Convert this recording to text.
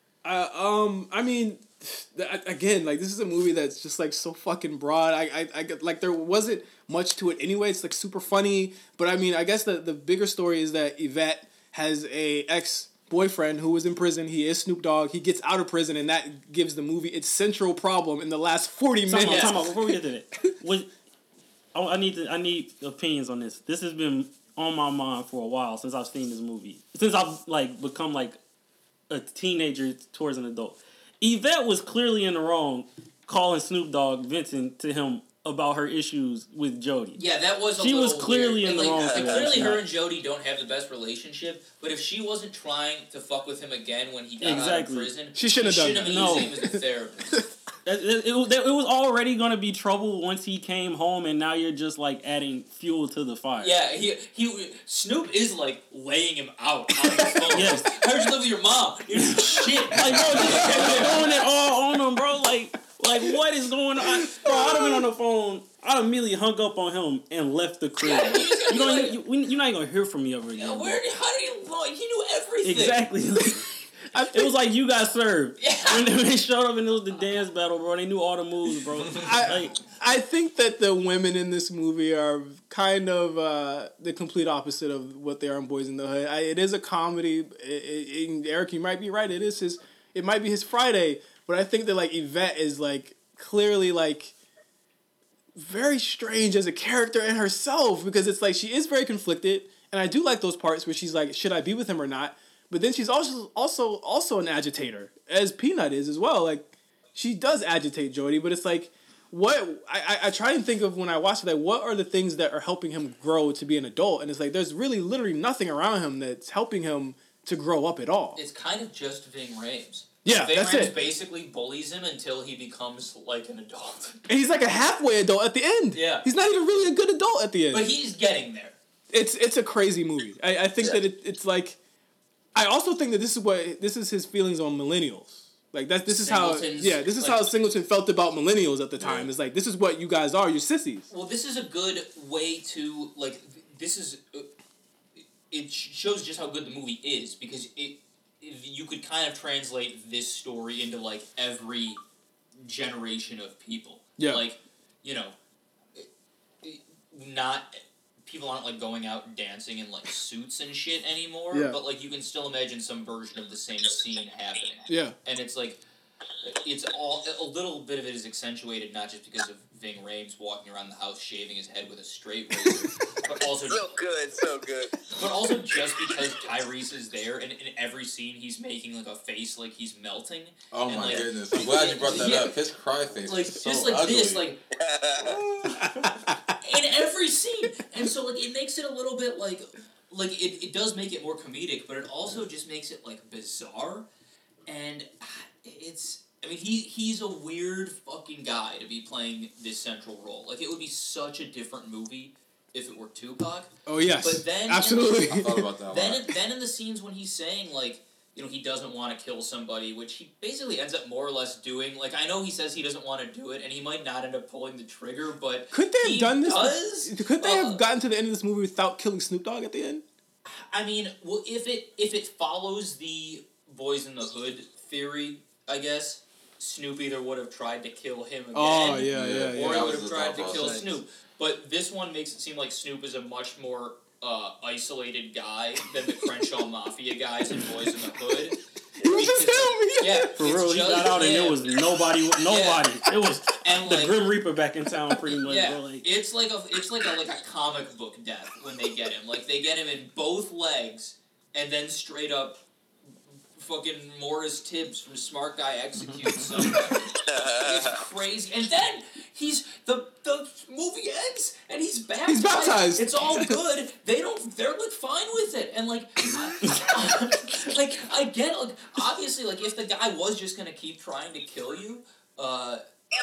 Uh, um, I mean, th- again, like this is a movie that's just like so fucking broad. I, I, I get- like there wasn't much to it anyway. It's like super funny, but I mean, I guess the the bigger story is that Yvette has a ex boyfriend who was in prison. He is Snoop Dogg. He gets out of prison, and that gives the movie its central problem in the last forty Time out, minutes. time out, before we get to that, was, I, I need to, I need opinions on this. This has been on my mind for a while since I've seen this movie. Since I've like become like a teenager towards an adult. Yvette was clearly in the wrong calling Snoop Dogg Vincent to him about her issues with Jody. Yeah, that was. A She was clearly weird. in And, the like, wrong and for that. Clearly, her and Jody don't have the best relationship. But if she wasn't trying to fuck with him again when he got out of prison, She shouldn't have done shouldn't that. have No. used him as a therapist. It, it, it, it was already going to be trouble once he came home, and now you're just like adding fuel to the fire. yeah, he he Snoop is like laying him out on the phone. Yes. How'd you live with your mom? You're shit. Like, bro, just throwing it all on him, bro. Like, like what is going on? Bro, I'd have been on the phone. I'd immediately hung up on him and left the crib. Yeah, he's you be don't, like- you, we- you're not even gonna hear from me ever again. Yeah, bro. where? How did he? know? He knew everything. Exactly. I it was like you got served. Yeah. When they- showed up and it was the dance battle, bro. They knew all the moves, bro. I- like, I think that the women in this movie are kind of uh, the complete opposite of what they are in Boys in the Hood. I, it is a comedy. It, it, and Eric, you might be right. It is his. It might be his Friday, but I think that like Yvette is like clearly like very strange as a character in herself because it's like she is very conflicted, and I do like those parts where she's like, should I be with him or not? But then she's also also also an agitator, as Peanut is as well. Like she does agitate Jody, but it's like what I, I, try and think of when I watch it, like what are the things that are helping him grow to be an adult? And it's like there's really literally nothing around him that's helping him to grow up at all. It's kind of just Ving Rhames. Yeah, Ving that's it. basically bullies him until he becomes like an adult. And he's like a halfway adult at the end. Yeah. He's not even really a good adult at the end. but he's getting there. it's it's a crazy movie. I, I think Yeah. that it, it's like I also think that this is what this is his feelings on millennials. Like that this is how yeah, this is like- how Singleton felt about millennials at the time. Yeah. It's like this is what you guys are, you're sissies. Well, this is a good way to like. This is. It shows just how good the movie is because it. You could kind of translate this story into like every generation of people. Yeah. Like, you know, not people aren't like going out dancing in like suits and shit anymore. Yeah. But like you can still imagine some version of the same scene happening Yeah. and it's like it's all a little bit of it is accentuated not just because of Ving Rhames walking around the house shaving his head with a straight razor, but also So good, so good. but also just because Tyrese is there and in every scene he's making like a face like he's melting. Oh And, my like, goodness! I'm glad you brought that yeah. up. His cry face Like is so just like ugly. this, like in every scene, and so like it makes it a little bit like like it, it does make it more comedic, but it also just makes it like bizarre, and ah, it's I mean he he's a weird fucking guy to be playing this central role. Like it would be such a different movie if it were Tupac. Oh yes. But then- absolutely. I thought about that. A Then lot. in, then in the scenes when he's saying like you know he doesn't want to kill somebody, which he basically ends up more or less doing. Like I know he says he doesn't want to do it, and he might not end up pulling the trigger, but Could they have he done this? Does Could they Uh, have gotten to the end of this movie without killing Snoop Dogg at the end? I mean, well, if it if it follows the boys in the hood theory, I guess Snoop either would have tried to kill him again, Oh yeah, Yeah, yeah, or yeah. he would have tried to kill process. Snoop. But this one makes it seem like Snoop is a much more uh, isolated guy than the Crenshaw Mafia guys and Boys in the Hood. It was just him. Yeah, For real, he got out and it was nobody. Nobody. It was and the like Grim Reaper back in town, pretty much. yeah, Like, it's like a it's like a like a comic book death when they get him. Like they get him in both legs, and then straight up, fucking Morris Tibbs from Smart Guy executes somebody. it's crazy. And then he's the the movie ends and he's baptized. He's baptized. It's all good. they don't. They're like fine with it, and like, I, like I get. Like obviously, like if the guy was just gonna keep trying to kill you, uh,